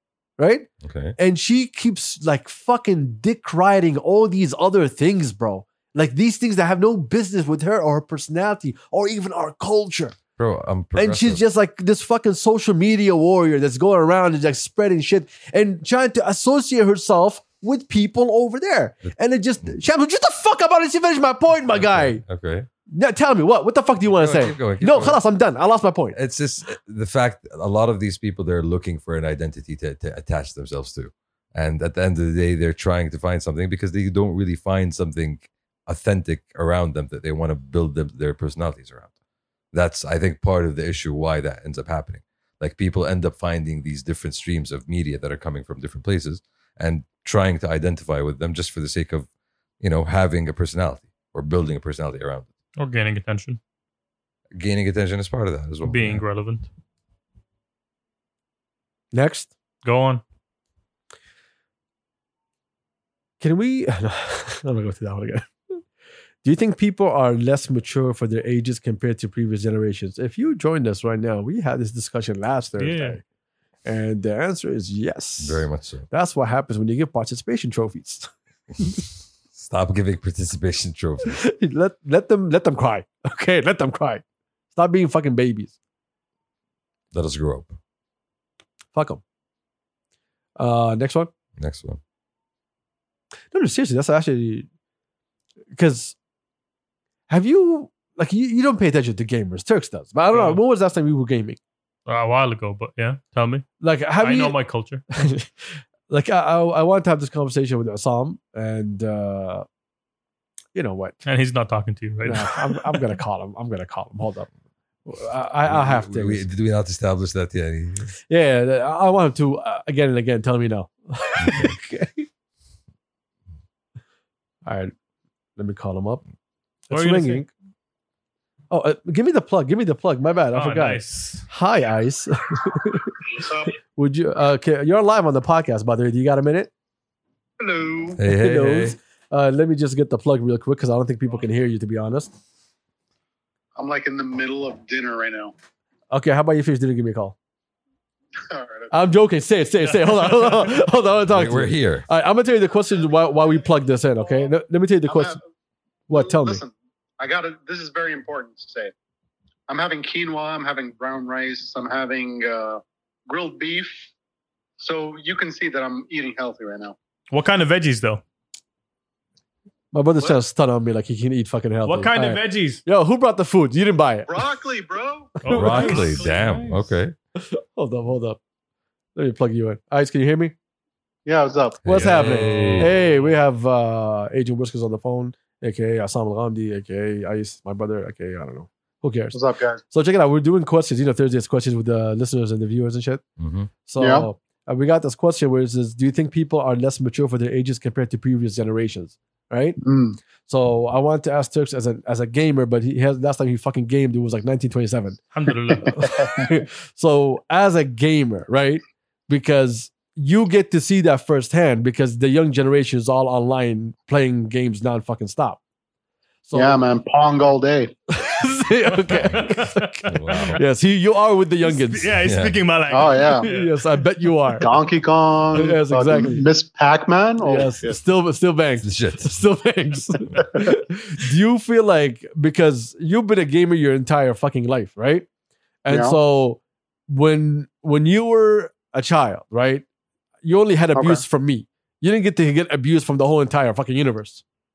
right? Okay. and she keeps like fucking dick riding all these other things, bro. Like these things that have no business with her or her personality or even our culture. Bro, I'm And she's progressive. just like this fucking social media warrior that's going around and like spreading shit and trying to associate herself with people over there. And it just, Shams, just the fuck about it. She finished my point, my guy. Okay. okay. Now tell me what? What the fuck do you want to Go on, say? keep going, keep No, going. خلاص, I'm done. I lost my point. It's uh, just the fact that a lot of these people they're looking for an identity to, to attach themselves to. And at the end of the day, they're trying to find something because they don't really find something authentic around them that they want to build them, their personalities around. That's, I think, part of the issue why that ends up happening. Like people end up finding these different streams of media that are coming from different places and trying to identify with them just for the sake of, you know, having a personality or building a personality around it. or gaining attention, Gaining attention is part of that as Oh, well. being Yeah. relevant. Next. Go on. Can we? I'm not gonna go through that one again. Do you think people are less mature for their ages compared to previous generations? If you joined us right now, we had this discussion last Thursday, and the answer is yes. Very much so. That's what happens when you give participation trophies. Stop giving participation trophies. let let them let them cry. Okay, let them cry. Stop being fucking babies. Let us grow up. Fuck them. Uh, next one. Next one. No, no, seriously, that's actually because have you like you, you don't pay attention to gamers? Turks does, but I don't know. Yeah. When was the last time you were gaming? A while ago, but yeah, tell me. Like, have I you? know my culture. like, I, I I want to have this conversation with Assam, and uh you know what? And he's not talking to you right No, now. I'm, I'm gonna call him. I'm gonna call him. Hold up. I, I, I have We- to. we- did we not establish that yet? Yeah, yeah, I I want him to uh, again and again tell me no. okay. All right, let me call him up. It's What were you gonna ringing. Oh, uh, give me the plug. Give me the plug. My bad. I Ah, forgot. nice. Hi, Ice. What's up? Would you? Uh, okay, you're live on the podcast, by the way. Do you got a minute? Hello. Hey, hey, hey. Knows. Uh, let me just get the plug real quick because I don't think people can hear you, to be honest. I'm like in the middle of dinner right now. Okay, how about you finish? Didn't give me a call. All right. I'm joking. Say it. Say it. Say it. Hold on. Hold on. Hold on. I wanna talk We're, to we're you. here. All right, I'm gonna tell you the question while, while we plug this in. Okay, let, let me tell you the I'm question. hav- what? Tell me. Mm, Listen, I got to This is very important to say. I'm having quinoa. I'm having brown rice. I'm having uh, grilled beef. So you can see that I'm eating healthy right now. What kind of veggies, though? My brother's What? trying to stun on me like he can eat fucking healthy. What kind All of right. veggies? Yo, who brought the food? You didn't buy it. Broccoli, bro. Oh, Broccoli. nice. Damn. Nice. Okay. Hold up, hold up. Let me plug you in. Ice, can you hear me? Yeah, what's up? What's happening? Hey. Hey, we have uh Agent Whiskers on the phone, aka Assam Al Ghamdi, aka Ice, my brother, aka I don't know. Who cares? What's up, guys? So check it out. We're doing questions, you know, Thursday's questions with the listeners and the viewers and shit. Mhm. So Yeah. uh, we got this question where it says, Do you think people are less mature for their ages compared to previous generations? Right? Mm. So I wanted to ask Turks as a as a gamer, but he has last time he fucking gamed, it was like 1927. Alhamdulillah. so as a gamer, right? Because you get to see that firsthand because the young generation is all online playing games non fucking stop. So yeah, man. Pong all day. See, okay. Wow. yes, you, you are with the youngins. Yeah, he's Yeah. speaking my Oh, language. yeah. Yes, I bet you are. Donkey Kong. Yes, fucking exactly. Miss Pac Man. Oh, yes, still still banks. Shit. Still banks. Do you feel like because you've been a gamer your entire fucking life, right? And Yeah. so when when you were a child, right? You only had abuse from me. You didn't get to get abuse from the whole entire fucking universe.